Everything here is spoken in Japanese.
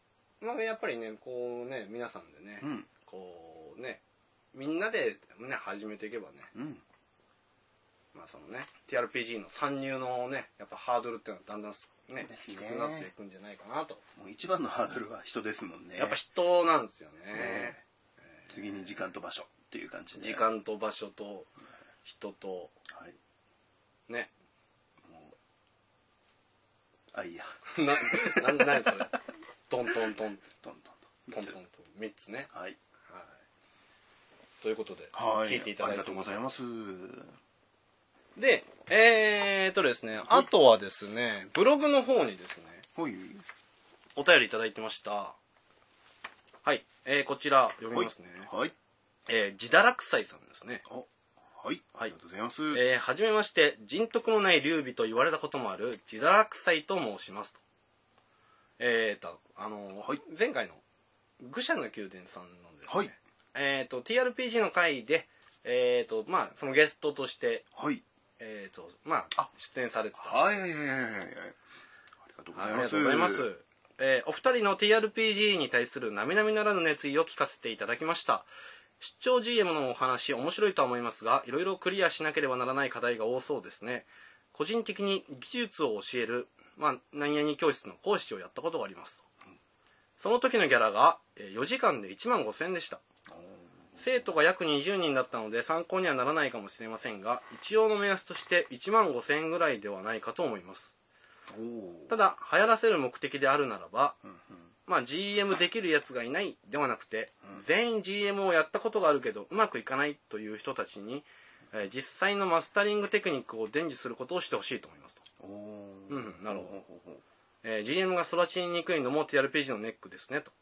まあやっぱりねこうね皆さんでね、うんこうねみんなで、ね、始めていけばね、うんまあそのね、TRPG の参入のね、やっぱハードルっていうのはだんだんすね、です低ねくなっていくんじゃないかなと。もう一番のハードルは人ですもんねやっぱ人なんですよね。ね次に時間と場所っていう感じで時間と場所と人とはいね あいいやなな何それトントントンどんどんトどンんトントン3つね、はいはい、ということで、はい聞いていたあだいりがてとうございますでえー、とですねあとはですねブログの方にですねほいお便りいただいてましたはい、えー、こちら読みますね、はいえー、自堕落斎さんですねあはいありがとうございます、えー、はじめまして人徳のない劉備と言われたこともある自堕落斎と申しますとえーとあの、はい前回の愚者の宮殿さんのですね、はいえーと TRPG の回でえーとまあそのゲストとしてはいえーとまああ出演されてたはいはいはいはいはいありがとうごあざいりまがすとうございます。えーお二人の TRPG に対する並々ならぬ熱意を聞かせていただきました。出張 GM のお話面白いとは思いますが、いろいろクリアしなければならない課題が多そうですね。個人的に技術を教える、まあ、何々教室の講師をやったことがありますと。その時のギャラがえー4時間で1万5千でした。生徒が約20人だったので参考にはならないかもしれませんが、一応の目安として1万5千ぐらいではないかと思います。おーただ流行らせる目的であるならば、うんうんまあ、GM できるやつがいないではなくて、全員 GM をやったことがあるけどうまくいかないという人たちに、えー実際のマスタリングテクニックを伝授することをしてほしいと思いますと、おーうんなるほどほうほうえー GM が育ちにくいのも TRPG のネックですねと、